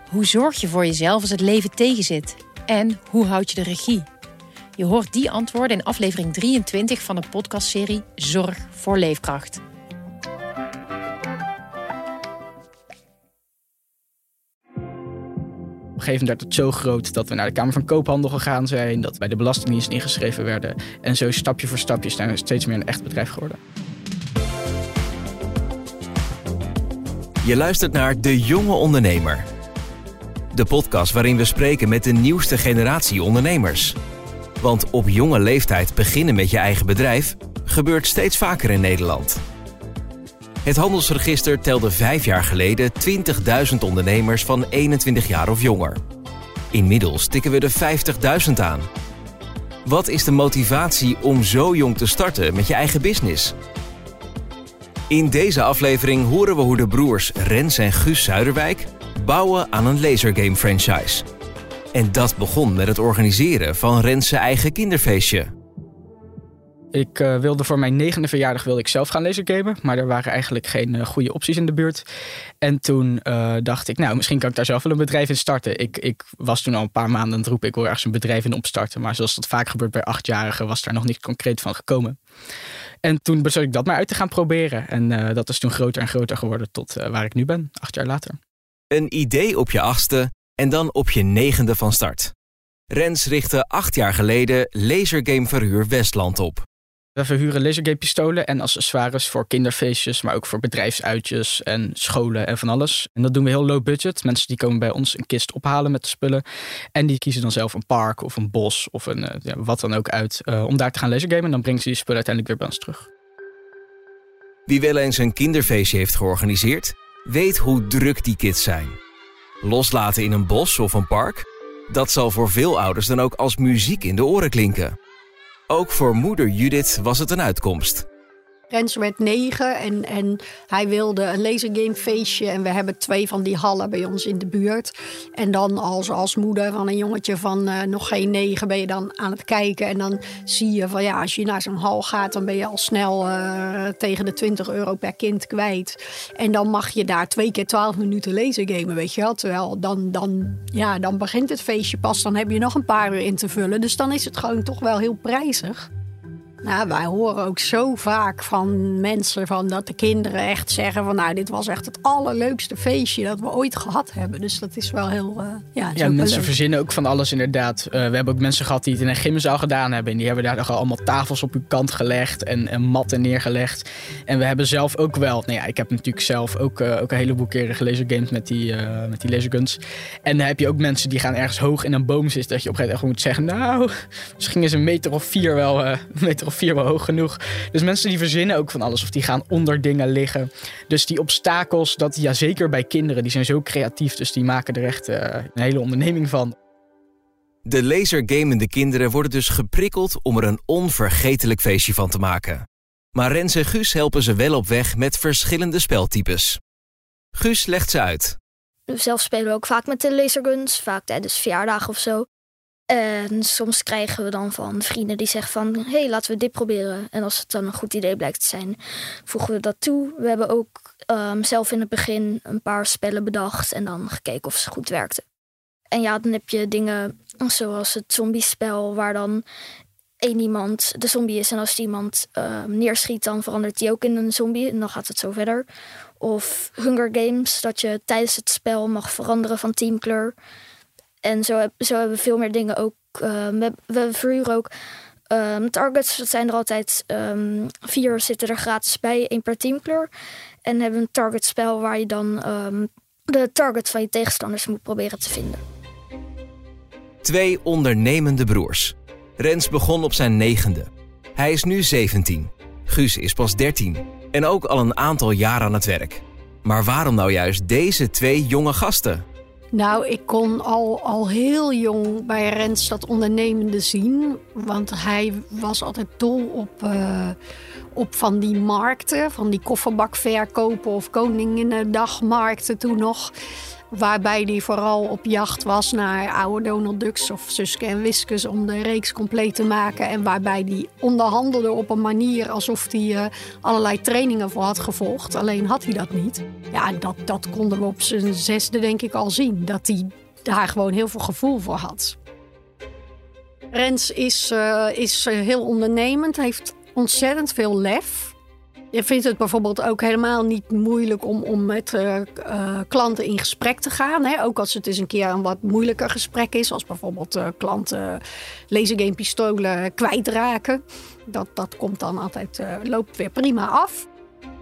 Hoe zorg je voor jezelf als het leven tegenzit? En hoe houd je de regie? Je hoort die antwoorden in aflevering 23 van de podcastserie Zorg voor Leefkracht. Een gegeven werd het zo groot dat we naar de Kamer van Koophandel gegaan zijn, dat wij de Belastingdienst ingeschreven werden. En zo stapje voor stapje zijn we steeds meer een echt bedrijf geworden. Je luistert naar De Jonge Ondernemer. De podcast waarin we spreken met de nieuwste generatie ondernemers. Want op jonge leeftijd beginnen met je eigen bedrijf gebeurt steeds vaker in Nederland. Het handelsregister telde vijf jaar geleden 20.000 ondernemers van 21 jaar of jonger. Inmiddels tikken we de 50.000 aan. Wat is de motivatie om zo jong te starten met je eigen business? In deze aflevering horen we hoe de broers Rens en Guus Zuiderwijk bouwen aan een lasergame franchise. En dat begon met het organiseren van Rens' eigen kinderfeestje. Ik uh, wilde voor mijn negende verjaardag wilde ik zelf gaan lasergamen. Maar er waren eigenlijk geen uh, goede opties in de buurt. En toen uh, dacht ik, nou, misschien kan ik daar zelf wel een bedrijf in starten. Ik, ik was toen al een paar maanden aan het roepen, ik wil ergens een bedrijf in opstarten. Maar zoals dat vaak gebeurt bij achtjarigen, was daar nog niet concreet van gekomen. En toen besloot ik dat maar uit te gaan proberen. En dat is toen groter en groter geworden tot waar ik nu ben, acht jaar later. Een idee op je achtste en dan op je negende van start. Rens richtte acht jaar geleden Lasergameverhuur Westland op. We verhuren lasergame-pistolen en accessoires voor kinderfeestjes, maar ook voor bedrijfsuitjes en scholen en van alles. En dat doen we heel low budget. Mensen die komen bij ons een kist ophalen met de spullen. En die kiezen dan zelf een park of een bos of een, uh, ja, wat dan ook uit uh, om daar te gaan lasergamen. En dan brengen ze die spullen uiteindelijk weer bij ons terug. Wie wel eens een kinderfeestje heeft georganiseerd, weet hoe druk die kids zijn. Loslaten in een bos of een park, dat zal voor veel ouders dan ook als muziek in de oren klinken. Ook voor moeder Judith was het een uitkomst. Rens werd negen en, en hij wilde een lasergamefeestje. En we hebben twee van die hallen bij ons in de buurt. En dan als, als moeder van een jongetje van uh, nog geen negen ben je dan aan het kijken. En dan zie je van ja, als je naar zo'n hal gaat, dan ben je al snel uh, tegen de 20 euro per kind kwijt. En dan mag je daar twee keer 12 minuten lasergamen, weet je wel. Terwijl dan, dan, ja, dan begint het feestje pas. Dan heb je nog een paar uur in te vullen. Dus dan is het gewoon toch wel heel prijzig. Nou, wij horen ook zo vaak van mensen van dat de kinderen echt zeggen van nou, dit was echt het allerleukste feestje dat we ooit gehad hebben. Dus dat is wel heel. Uh, ja, ja mensen verzinnen ook van alles inderdaad. Uh, we hebben ook mensen gehad die het in een gymzaal gedaan hebben. En die hebben daar nog allemaal tafels op uw kant gelegd en, en matten neergelegd. En we hebben zelf ook wel, nou ja, ik heb natuurlijk zelf ook, uh, ook een heleboel keren gelezen games met die, met die laserguns. En dan heb je ook mensen die gaan ergens hoog in een boom zitten. Dat je op een gegeven moment moet zeggen, nou, misschien is een meter of vier wel een meter of vier wel hoog genoeg. Dus mensen die verzinnen ook van alles of die gaan onder dingen liggen. Dus die obstakels, dat ja zeker bij kinderen, die zijn zo creatief. Dus die maken er echt uh, een hele onderneming van. De lasergamende kinderen worden dus geprikkeld om er een onvergetelijk feestje van te maken. Maar Rens en Guus helpen ze wel op weg met verschillende speltypes. Guus legt ze uit. Zelf spelen we ook vaak met de laserguns, vaak tijdens verjaardagen of zo. En soms krijgen we dan van vrienden die zeggen van... hé, hey, laten we dit proberen. En als het dan een goed idee blijkt te zijn, voegen we dat toe. We hebben ook um, zelf in het begin een paar spellen bedacht... en dan gekeken of ze goed werkten. En ja, dan heb je dingen zoals het zombiespel... waar dan één iemand de zombie is... en als die iemand uh, neerschiet, dan verandert die ook in een zombie... en dan gaat het zo verder. Of Hunger Games, dat je tijdens het spel mag veranderen van teamkleur... En zo, zo hebben we veel meer dingen ook. Uh, we, we verhuren ook um, targets. Dat zijn er altijd um, vier zitten er gratis bij, één per teamkleur. En hebben een targetspel waar je dan de target van je tegenstanders moet proberen te vinden. Twee ondernemende broers. Rens begon op zijn negende. Hij is nu 17. Guus is pas 13 en ook al een aantal jaar aan het werk. Maar waarom nou juist deze twee jonge gasten? Nou, ik kon al, al heel jong bij Rens dat ondernemende zien. Want hij was altijd dol op, uh, op van die markten, van die kofferbakverkopen of Koninginnedagmarkten toen nog. Waarbij hij vooral op jacht was naar oude Donald Ducks of Suske en Wiskus om de reeks compleet te maken. En waarbij hij onderhandelde op een manier alsof hij uh, allerlei trainingen voor had gevolgd. Alleen had hij dat niet. Ja, dat, dat konden we op zijn zesde denk ik al zien. Dat hij daar gewoon heel veel gevoel voor had. Rens is, uh, is heel ondernemend, heeft ontzettend veel lef. Je vindt het bijvoorbeeld ook helemaal niet moeilijk om, om met uh, uh, klanten in gesprek te gaan. Hè? Ook als het eens een keer een wat moeilijker gesprek is. Als bijvoorbeeld uh, klanten lasergamepistolen kwijtraken. Dat, dat komt dan altijd, loopt weer prima af.